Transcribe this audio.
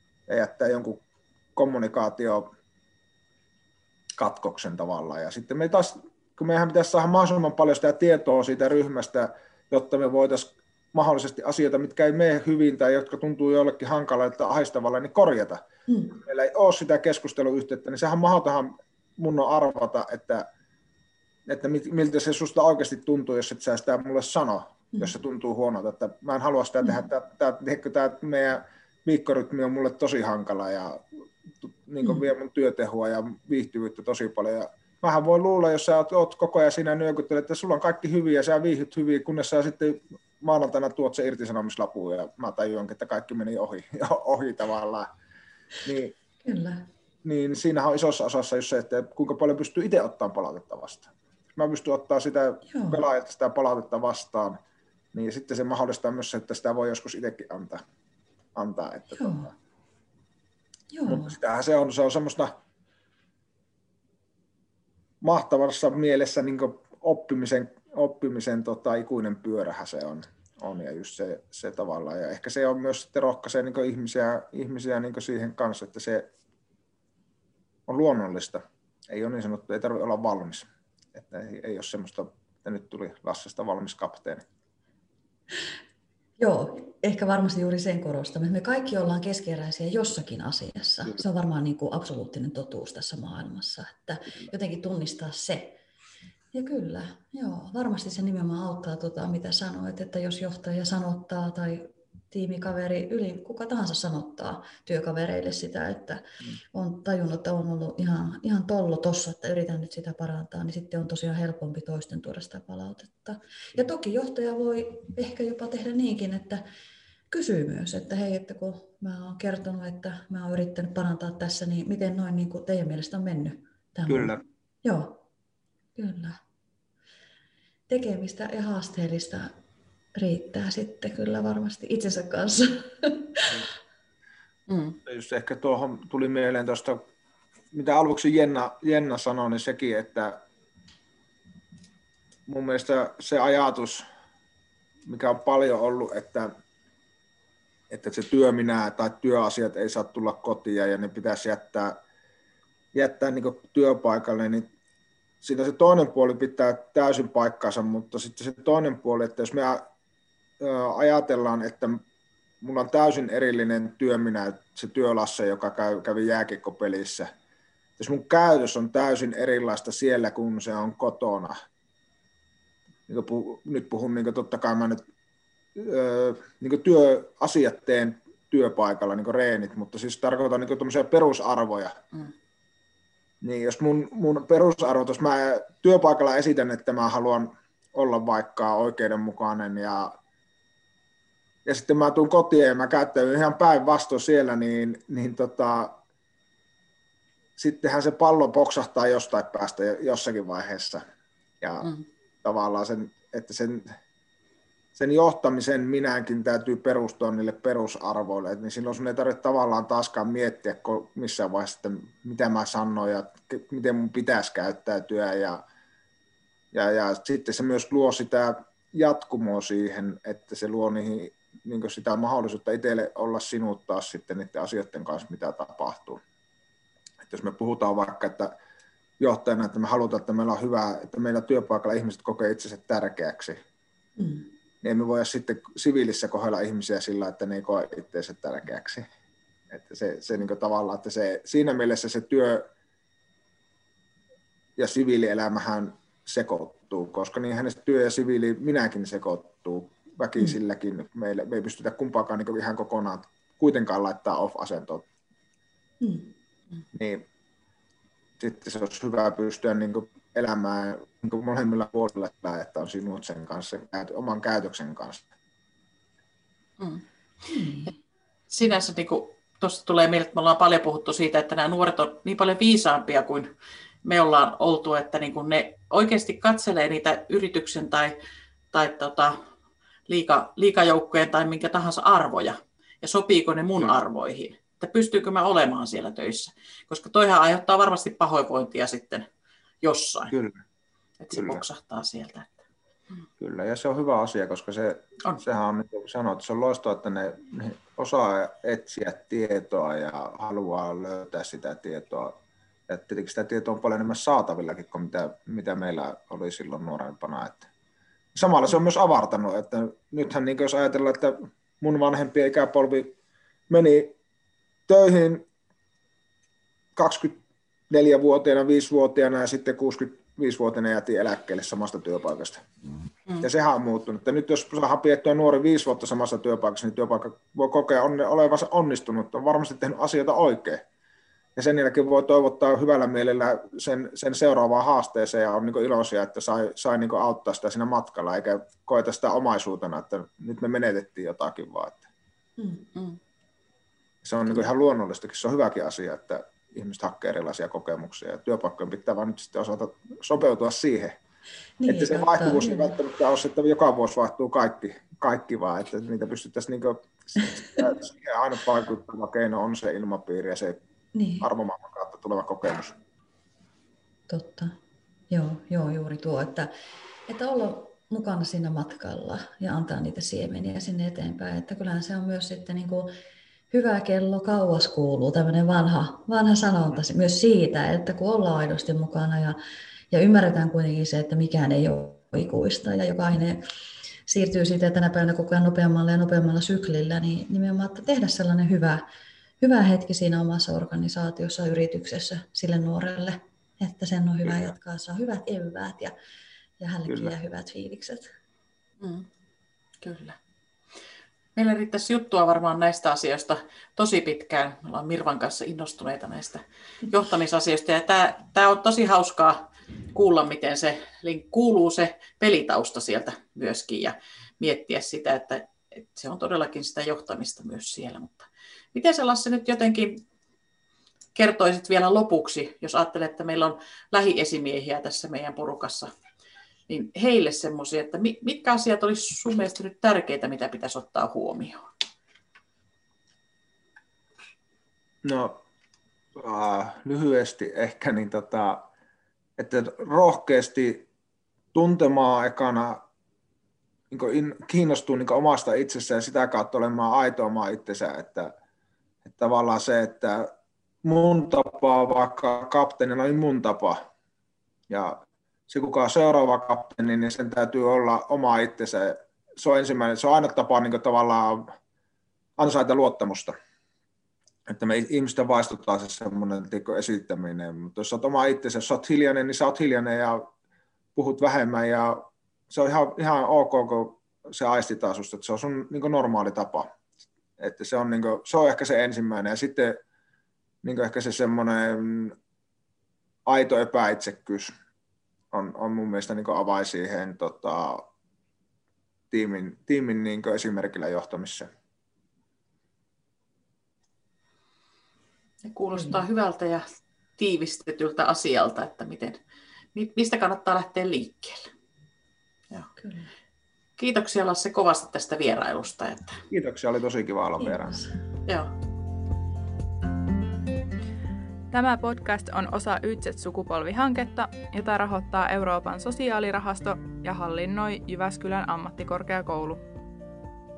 ja jättää jonkun kommunikaatio katkoksen tavallaan. Ja sitten me taas, kun meidän pitäisi saada mahdollisimman paljon sitä tietoa siitä ryhmästä jotta me voitaisiin mahdollisesti asioita, mitkä ei mene hyvin tai jotka tuntuu jollekin hankalalta haistavalla, niin korjata. Mm. Meillä ei ole sitä keskusteluyhteyttä, niin sehän mahdotonhan mun on arvata, että, että miltä se susta oikeasti tuntuu, jos et sä sitä mulle sano, mm. jos se tuntuu huonolta. Että mä en halua sitä tehdä, että tämä, tämä meidän viikkorytmi on mulle tosi hankala ja niin mm. vie mun työtehua ja viihtyvyyttä tosi paljon. Ja mähän voi luulla, jos sä oot koko ajan siinä nyökyttelet, että sulla on kaikki hyviä ja sä viihdyt hyvin, kunnes sä sitten maanantaina tuot se irtisanomislapu ja mä tajuan, että kaikki meni ohi, ohi tavallaan. Niin, Kyllä. Niin siinähän on isossa osassa just se, että kuinka paljon pystyy itse ottamaan palautetta vastaan. Mä pystyn ottaa sitä Joo. pelaajat sitä palautetta vastaan, niin sitten se mahdollistaa myös se, että sitä voi joskus itsekin antaa. antaa että Joo. Tuota. Joo. Mutta sitähän se on, se on semmoista mahtavassa mielessä niin oppimisen, oppimisen tota, ikuinen pyörähän se on. on ja just se, se tavallaan. Ja ehkä se on myös sitten rohkaisee niin ihmisiä, ihmisiä niin siihen kanssa, että se on luonnollista. Ei ole niin sanottu, ei tarvitse olla valmis. Että ei, ei ole semmoista, että nyt tuli Lassesta valmis kapteeni. Joo, ehkä varmasti juuri sen korostaminen. Me kaikki ollaan keskeräisiä jossakin asiassa. Se on varmaan niin kuin absoluuttinen totuus tässä maailmassa, että jotenkin tunnistaa se. Ja kyllä, joo, varmasti se nimenomaan auttaa, tuota, mitä sanoit, että jos johtaja sanottaa tai tiimikaveri, yli kuka tahansa sanottaa työkavereille sitä, että mm. on tajunnut, että on ollut ihan, ihan tollo tossa, että yritän nyt sitä parantaa, niin sitten on tosiaan helpompi toisten tuoda sitä palautetta. Ja toki johtaja voi ehkä jopa tehdä niinkin, että kysyy myös, että hei, että kun mä oon kertonut, että mä oon yrittänyt parantaa tässä, niin miten noin niin kuin teidän mielestä on mennyt? Tämä kyllä. Joo, kyllä. Tekemistä ja haasteellista riittää sitten kyllä varmasti itsensä kanssa. Mm. Just ehkä tuohon tuli mieleen tuosta, mitä aluksi Jenna, Jenna sanoi, niin sekin, että mun mielestä se ajatus, mikä on paljon ollut, että, että se työminä tai työasiat ei saa tulla kotiin ja ne pitäisi jättää, jättää niin työpaikalle, niin siinä se toinen puoli pitää täysin paikkansa, mutta sitten se toinen puoli, että jos me ajatellaan, että mulla on täysin erillinen työ minä, se työlasse, joka käy, kävi jääkikkopelissä. Jos mun käytös on täysin erilaista siellä, kun se on kotona. Niin nyt puhun, niin totta kai mä nyt niin työasiat teen työpaikalla, niin reenit, mutta siis tarkoitan niin perusarvoja. Mm. Niin jos mun, mun perusarvot, jos mä työpaikalla esitän, että mä haluan olla vaikka oikeudenmukainen ja ja sitten mä tuun kotiin ja mä käyttäydyn ihan päinvastoin siellä, niin, niin tota, sittenhän se pallo poksahtaa jostain päästä jossakin vaiheessa. Ja mm. tavallaan sen, että sen, sen johtamisen minäkin täytyy perustua niille perusarvoille, niin silloin sun ei tarvitse tavallaan taaskaan miettiä missään vaiheessa, että mitä mä sanoin ja miten mun pitäisi käyttäytyä ja, ja, ja sitten se myös luo sitä jatkumoa siihen, että se luo niihin niin sitä mahdollisuutta itselle olla sinuttaa sitten niiden asioiden kanssa, mitä tapahtuu. Että jos me puhutaan vaikka, että johtajana, että me halutaan, että meillä on hyvä, että meillä työpaikalla ihmiset kokee itsensä tärkeäksi, mm. Niin emme voi sitten siviilissä kohdella ihmisiä sillä, että ne ei koe itseensä tärkeäksi. Että se, se niin tavallaan, että se, siinä mielessä se työ ja siviilielämähän sekoittuu, koska niin hänestä työ ja siviili minäkin sekoittuu väkisilläkin. Mm. Meille, me ei pystytä kumpaakaan niin ihan kokonaan kuitenkaan laittaa off-asentoon. Mm. Niin sitten se olisi hyvä pystyä niin elämään niin molemmilla puolilla, että on sinut sen kanssa, oman käytöksen kanssa. Mm. Sinänsä niin tuosta tulee mieleen, että me ollaan paljon puhuttu siitä, että nämä nuoret on niin paljon viisaampia kuin me ollaan oltu, että niin kuin ne oikeasti katselee niitä yrityksen tai, tai tota, liika, liikajoukkojen tai minkä tahansa arvoja, ja sopiiko ne mun mm. arvoihin, että pystyykö mä olemaan siellä töissä, koska toihan aiheuttaa varmasti pahoinvointia sitten jossain, Kyllä. että se Kyllä. boksahtaa sieltä. Kyllä, ja se on hyvä asia, koska se, on. sehän on, niin kuin sanoit, se on loistoa, että ne, ne osaa etsiä tietoa ja haluaa löytää sitä tietoa. Ja tietenkin sitä tietoa on paljon enemmän saatavillakin kuin mitä, mitä meillä oli silloin nuorempana. Että Samalla se on myös avartanut, että nythän niin jos ajatellaan, että mun vanhempi ikäpolvi meni töihin 24-vuotiaana, 5-vuotiaana ja sitten 65-vuotiaana jätiin eläkkeelle samasta työpaikasta. Mm. Ja sehän on muuttunut. Että nyt jos saadaan piettyä nuori viisi vuotta samassa työpaikassa, niin työpaikka voi kokea olevansa onnistunut, on varmasti tehnyt asioita oikein. Ja sen jälkeen voi toivottaa hyvällä mielellä sen, sen seuraavaan haasteeseen ja on niin iloisia, että sai, sai niin auttaa sitä siinä matkalla, eikä koeta sitä omaisuutena, että nyt me menetettiin jotakin vaan. Että. Mm, mm. Se on niin ihan luonnollistakin, se on hyväkin asia, että ihmiset hakee erilaisia kokemuksia ja työpaikkojen pitää vaan nyt sitten osata sopeutua siihen. Niin, että se vaihtuvuus ei välttämättä ole, että joka vuosi vaihtuu kaikki, kaikki vaan, että niitä pystyttäisiin niin siihen aina vaikuttava keino on se ilmapiiri ja se niin. arvomaailman kautta tuleva kokemus. Totta. Joo, joo, juuri tuo, että, että olla mukana siinä matkalla ja antaa niitä siemeniä sinne eteenpäin. Että kyllähän se on myös sitten niin kuin hyvä kello kauas kuuluu, tämmöinen vanha, vanha sanonta myös siitä, että kun ollaan aidosti mukana ja, ja ymmärretään kuitenkin se, että mikään ei ole ikuista ja jokainen siirtyy siitä tänä päivänä koko ajan nopeammalla ja nopeammalla syklillä, niin nimenomaan että tehdä sellainen hyvä, hyvä hetki siinä omassa organisaatiossa, yrityksessä sille nuorelle, että sen on hyvä jatkaa, saa hyvät eväät ja, ja hänellekin hyvät fiilikset. Mm. Kyllä. Meillä riittäisi juttua varmaan näistä asioista tosi pitkään. Me ollaan Mirvan kanssa innostuneita näistä johtamisasioista. Ja tämä, tämä on tosi hauskaa kuulla, miten se kuuluu se pelitausta sieltä myöskin ja miettiä sitä, että, että se on todellakin sitä johtamista myös siellä. Mutta miten sä Lasse nyt jotenkin kertoisit vielä lopuksi, jos ajattelet, että meillä on lähiesimiehiä tässä meidän porukassa niin heille semmoisia, että mitkä asiat olisi sun mielestä nyt tärkeitä, mitä pitäisi ottaa huomioon? No äh, lyhyesti ehkä, niin tota, että rohkeasti tuntemaan ekana, niin kiinnostuu niin omasta itsessään ja sitä kautta olemaan aitoamaan itsensä, että, että tavallaan se, että mun tapa vaikka kapteenilla on mun tapa ja se kuka on seuraava kapteeni, niin sen täytyy olla oma itsensä. Se on ensimmäinen, se on aina tapa niin tavallaan ansaita luottamusta. Että me ihmisten vaistutaan se semmoinen tiko, esittäminen, mutta jos olet oma itsensä, jos olet hiljainen, niin sä oot hiljainen ja puhut vähemmän ja se on ihan, ihan ok, kun se aistitaan susta, että se on sun niin normaali tapa. Että se on, niin kuin, se on ehkä se ensimmäinen ja sitten niin ehkä se semmoinen aito epäitsekkyys on, on mun mielestä niin avain siihen tota, tiimin, tiimin niin esimerkillä johtamiseen. Se kuulostaa mm. hyvältä ja tiivistetyltä asialta, että miten, mistä kannattaa lähteä liikkeelle. Joo. Kyllä. Kiitoksia Lasse kovasti tästä vierailusta. Että... Kiitoksia, oli tosi kiva olla vieraana. Joo. Tämä podcast on osa Ytset-sukupolvihanketta, jota rahoittaa Euroopan sosiaalirahasto ja hallinnoi Jyväskylän ammattikorkeakoulu.